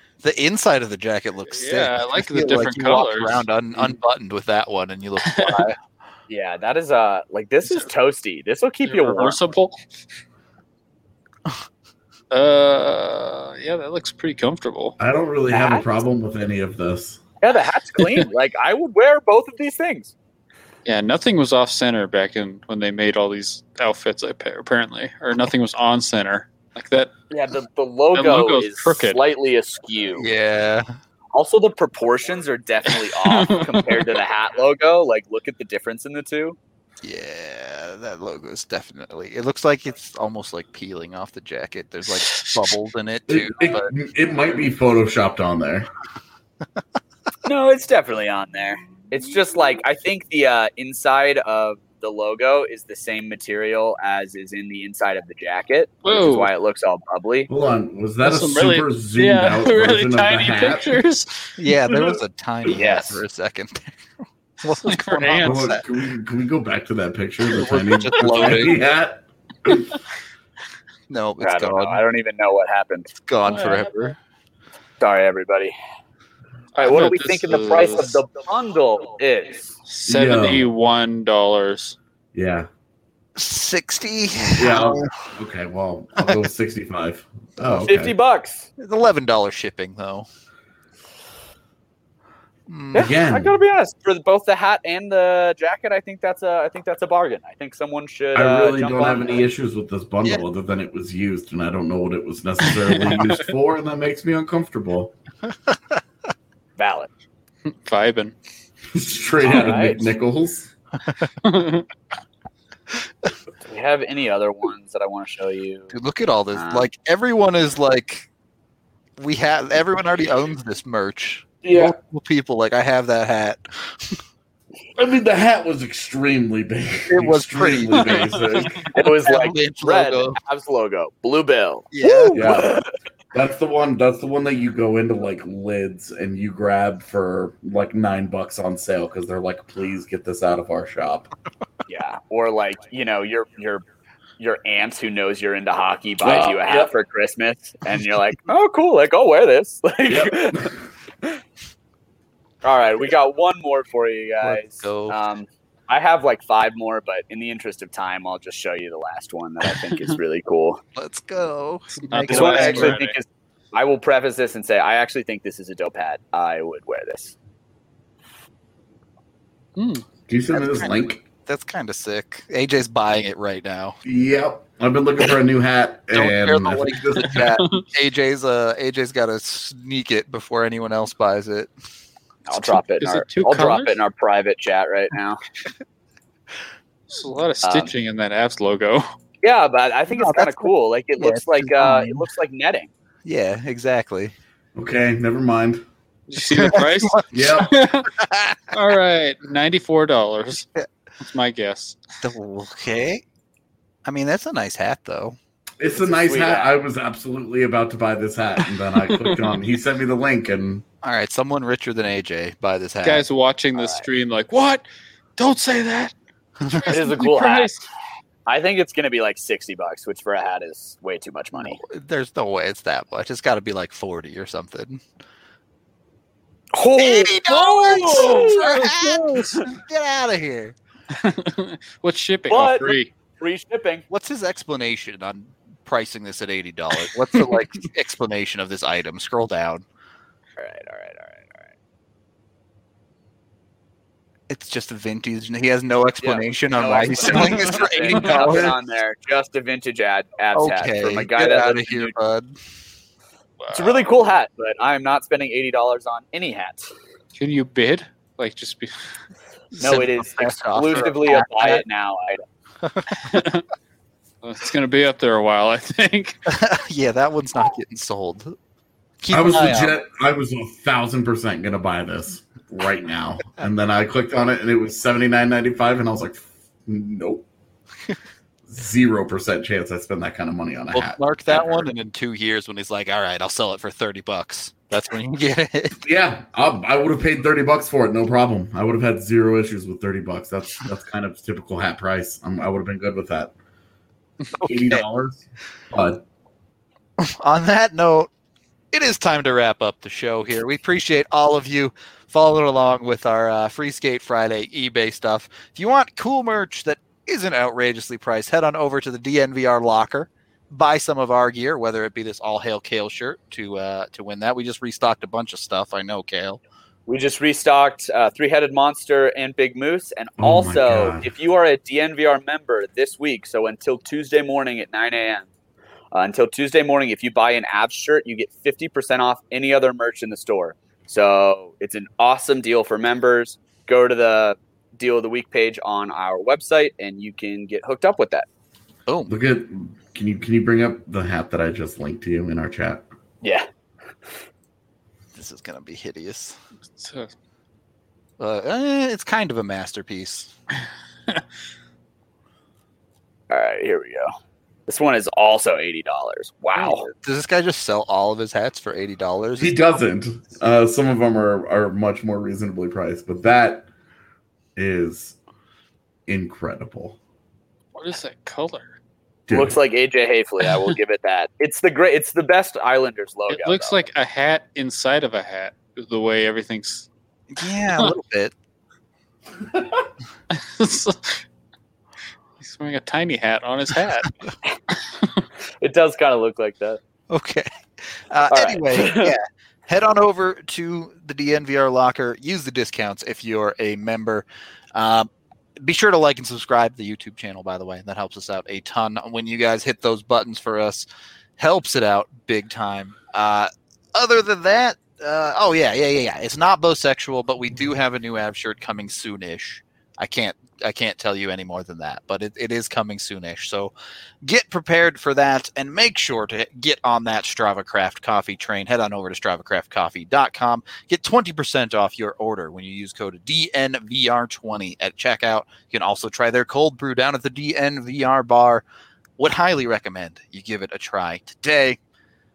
the inside of the jacket looks. sick. Yeah, I like the feel different you walk colors. around un- unbuttoned with that one, and you look. fly. Yeah, that is uh like this is toasty. This will keep you warm. reversible. uh, yeah, that looks pretty comfortable. I don't really have a That? problem with any of this. Yeah, the hat's clean. like I would wear both of these things. Yeah, nothing was off center back in when they made all these outfits. appa- Apparently, or nothing was on center like that. Yeah, the, the logo logo's is crooked. slightly askew. yeah, Also, the proportions are definitely off compared to the hat logo. Like, look at the difference in the two. yeah. That logo is definitely. It looks like it's almost like peeling off the jacket. There's like bubbles in it too. It, it- but it might be photoshopped on there. No, it's definitely on there. It's just like I think the uh, inside of the logo is the same material as is in the inside of the jacket, which Whoa. is why it looks all bubbly. Hold on, was that That's a some really- super zoomed out version of the hat? pictures. Yeah, there was a tiny hat Yes. for a second. what was For going on ants. with Hold on, that? Oh, can, we, can we go back to that picture? The We're tiny, just the tiny loading. hat. No, I it's don't know. I gone. don't even know what happened. It's gone What forever. Sorry, everybody. All right, what are we thinking the price of the bundle is? Seventy-one dollars. Yeah, sixty. Yeah. Okay. Well, I'll go with 65. Oh, okay. 50 bucks. It's eleven dollars shipping though. Hmm. Yeah, Again. I gotta be honest. For the, both the hat and the jacket, I think that's a I think that's a bargain. I think someone should. I uh, really jump don't on have that. any issues with this bundle other than it was used, and I don't know what it was necessarily used for, and that makes me uncomfortable. valid. Vibing. Straight out of Alright. Nick Nichols. Do you have any other ones that I want to show you? Dude, look at all this. Uh. Like everyone is like, we have everyone already owns this merch. Yeah. Multiple people like I have that hat. I mean, the hat was extremely basic. It was pretty. extremely basic. It was like Avalanche red logo. Habs logo, blue bill. Yeah. Yeah, that's the one. That's the one that you go into like lids and you grab for like nine bucks on sale because they're like, please get this out of our shop. Yeah, or like you know your your your aunt who knows you're into hockey buys Oh, you a hat yep. for Christmas, and you're like, oh cool, like I'll wear this. Like, Yep. all right, we got one more for you guys. Let's go. Um, I have like five more, but in the interest of time, I'll just show you the last one that I think is really cool. Let's go. not Make This it one I last actually forever. think is. I will preface this and say I actually think this is a dope hat. I would wear this. Do you send me That's this kinda- link? That's kind of sick. AJ's buying it right now. Yep. I've been looking for a new hat, Don't share and the I think link to the chat. AJ's uh AJ's got to sneak it before anyone else buys it. I'll It's drop two- it. In is it our, two I'll drop colors? it in our private chat right now. There's a lot of Um, stitching in that abs logo. Yeah, but I think No, it's kind that's of cool. Like it yeah, looks it's like uh, design. it looks like netting. Yeah, exactly. Okay, never mind. Did you see the price? Yep. All right, ninety-four dollars. That's my guess. Okay. I mean, that's a nice hat though. It's, a a nice sweet hat. hat. I was absolutely about to buy this hat, and then I clicked on. He sent me the link, and All right, someone richer than AJ buy this hat. Guys watching this All right. stream, like, what? Don't say that. It is a cool hat. I think it's gonna be like sixty bucks, which for a hat is way too much money. There's no way it's that much. It's got to be like forty or something. Oh, $80 Oh, for a hat? Get out of here. What's shipping? What? Oh, free. free shipping. What's his explanation on pricing this at eighty dollars? What's the like explanation of this item? Scroll down. All right, all right, all right, all right. It's just a vintage. He has no explanation on No why he's selling this for eighty explanation. Nothing dollars. on there. Just a vintage ad, abs hat Okay, from a guy get that out lives of in here, New- bud. It's a really cool hat, but I am not spending eighty dollars on any hat. Can you bid? Like, just be. No, Send it him is a best offer. exclusively a buy it now item. It's gonna be up there a while, I think. yeah, that one's not getting sold. Keep I was an eye out. legit. I was a thousand percent gonna buy this right now, and then I clicked on it, and it was seventy nine ninety five, and I was like, nope, zero percent chance I spend that kind of money on a hat. Bookmark that ever. one, and in two years, when he's like, "All right, I'll sell it for thirty bucks," that's when you get it. Yeah, I, I would have paid thirty bucks for it, no problem. I would have had zero issues with thirty bucks. That's that's kind of typical hat price. i I would have been good with that. Eighty dollars, but on that note, it is time to wrap up the show here. We appreciate all of you following along with our uh, Free Skate Friday eBay stuff. If you want cool merch that isn't outrageously priced, head on over to the DNVR locker, buy some of our gear, whether it be this All Hail Kale shirt to uh, to win that. We just restocked a bunch of stuff. I know, Kale. We just restocked uh, Three Headed Monster and Big Moose. And Oh my also, God. if you are a DNVR member this week, so until Tuesday morning at 9 a.m., uh, until Tuesday morning, if you buy an Abs shirt, you get 50% off any other merch in the store. So it's an awesome deal for members. Go to the deal of the week page on our website and you can get hooked up with that. Boom. look at can you can you bring up the hat that I just linked to you in our chat? Yeah. This is going to be hideous. It's, uh, Uh, eh, it's kind of a masterpiece. All right, here we go. This one is also $80. Wow. Does this guy just sell all of his hats for $80? He doesn't. Uh, some of them are are much more reasonably priced, but that is incredible. what is that color? Dude, Looks like AJ Hafley. I will give it that. It's the great. It's the best Islanders logo. It looks though. like a hat inside of a hat. The way everything's. Yeah, a little bit. He's He's wearing a tiny hat on his hat. It does kind of look like that. Okay. Uh, All right. anyway, yeah. Head on over to the DNVR locker. Use the discounts if you're a member. Um, be sure to like and subscribe to the YouTube channel, by the way. That helps us out a ton. When you guys hit those buttons for us, helps it out big time. Uh, other than that, uh, oh, yeah, yeah, yeah, yeah. It's not sexual, but we do have a new ab shirt coming soonish. I can't. I can't tell you any more than that, but it, it is coming soonish. So get prepared for that and make sure to get on that Strava Craft coffee train. Head on over to StravaCraftCoffee.com. Get 20% off your order when you use code DNVR20 at checkout. You can also try their cold brew down at the DNVR bar. Would highly recommend you give it a try today.